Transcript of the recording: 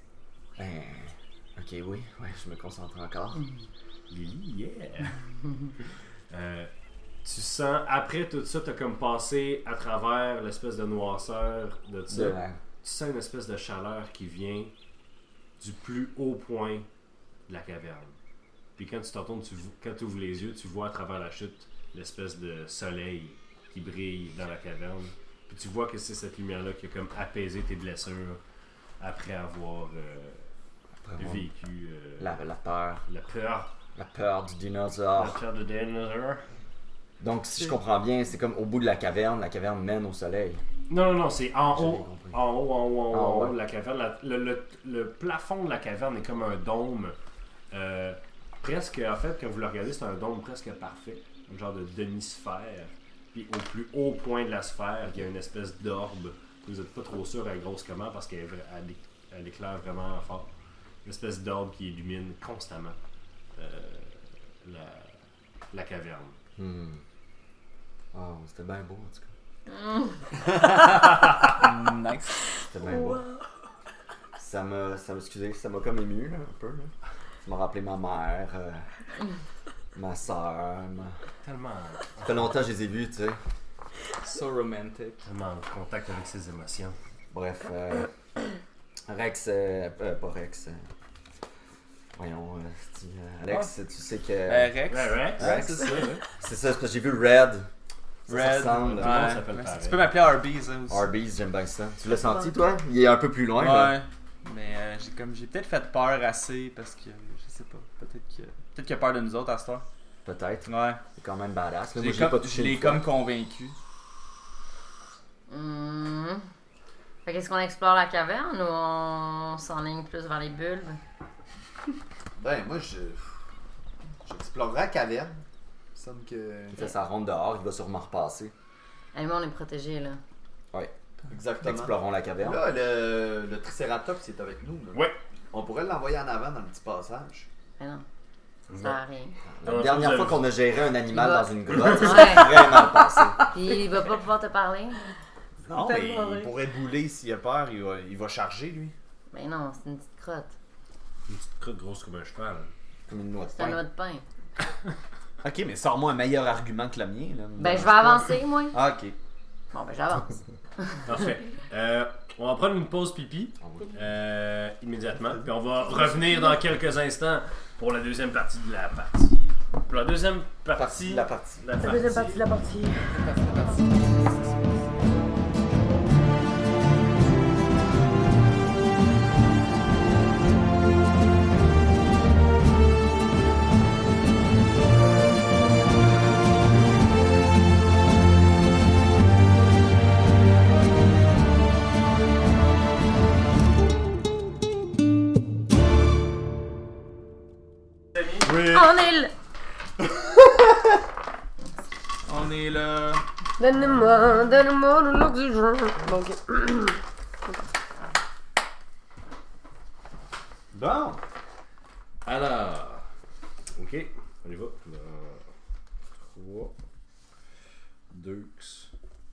Ben, ok, oui, ouais, je me concentre encore. Mm. Yeah Euh, Tu sens, après tout ça, t'as comme passé à travers l'espèce de noirceur de ça. De la- tu sens une espèce de chaleur qui vient du plus haut point de la caverne. Puis quand tu t'en retournes, tu vo- quand tu ouvres les yeux, tu vois à travers la chute l'espèce de soleil qui brille dans la caverne. Puis tu vois que c'est cette lumière-là qui a comme apaisé tes blessures après avoir euh, vraiment vécu euh, la... la, la peur. peur, La peur du la dinosaure. peur de Dinosaur. Donc, si je comprends bien, c'est comme au bout de la caverne, la caverne mène au soleil. Non, non, non, c'est en J'avais haut, compris. en haut, en haut, en haut, Ah, en haut ouais. de la caverne. La- le, le- le plafond de la caverne est comme un dôme. euh, presque, en fait, quand vous le regardez, c'est un dôme presque parfait. Un genre de demi-sphère. Puis au plus haut point de la sphère, il y a une espèce d'orbe. Vous n'êtes pas trop sûr à grosse comment parce qu'elle est vra- elle éc- elle éclaire vraiment fort. Une espèce d'orbe qui illumine constamment euh, la, la caverne. Hmm. Oh, c'était bien beau en tout cas. Nice. C'était bien beau. Ça m'a, ça m'a, excusez, ça m'a comme ému là, un peu. Là. Ça m'a rappelé ma mère, euh, Mm. ma soeur. Tellement, Ça fait longtemps que je les ai vus, tu sais. So romantic. tellement en contact avec ses émotions. Bref, euh, Rex, euh, euh, pas Rex. euh, voyons, euh, c'est-tu, euh, Alex, tu sais que Euh, Rex. Ouais, ouais, Ouais, Rex. c'est ça. ouais. c'est ça, c'est parce que j'ai vu Red, Red. ressemble. ouais. Tout le monde s'appelle Ouais, pareil. Tu peux m'appeler Arby's hein, aussi. Arby's, j'aime bien ça. Tu l'as senti toi Il est un peu plus loin. là. Ouais. Mais euh, j'ai comme j'ai peut-être fait peur assez parce que euh, je sais pas. Peut-être que peut-être qu'il a peur de nous autres à cette heure. Peut-être. Ouais. C'est quand même badass. Là, J'ai moi, je l'ai pas comme- touché. je l'ai une fois. comme convaincu. Hmm. Fait qu'est-ce qu'on explore la caverne ou on s'enligne plus vers les bulbes? Ben, moi, je. J'explorerai la caverne. Il me semble que. Il fait sa ronde dehors, il va sûrement repasser. Allez, moi, Eh, on est protégés, là. Exactement. Explorons la caverne. Là, le, le Triceratops est avec nous. là. Ouais. On pourrait l'envoyer en avant dans le petit passage. Mais non, ça sert à rien. La dernière fois qu'on a géré un animal Il va- dans une grotte, ça Ouais. s'est vraiment passé. Puis il va pas pouvoir te parler. Non, mais tellement il vrai. pourrait bouler s'il a peur. Il va, il va charger, lui. Mais non, c'est une petite crotte. Une petite crotte grosse comme un cheval. Comme une noix de C'est un pain. noix de pain. Ok, mais sors-moi un meilleur argument que le mien. Là, Ben, je vais avancer, moi. Ah, ok. Bon, ben, j'avance. Parfait. Euh, on va prendre une pause pipi euh, immédiatement, puis on va revenir dans quelques instants pour la deuxième partie de la partie. Pour la deuxième partie Partie de la partie. de la La partie. deuxième partie de la partie. on est là! On est là. Donne-moi, donne-moi le look du jeu. Bon, ok. Bon. Alors, ok, on y va. Dans 3, 2,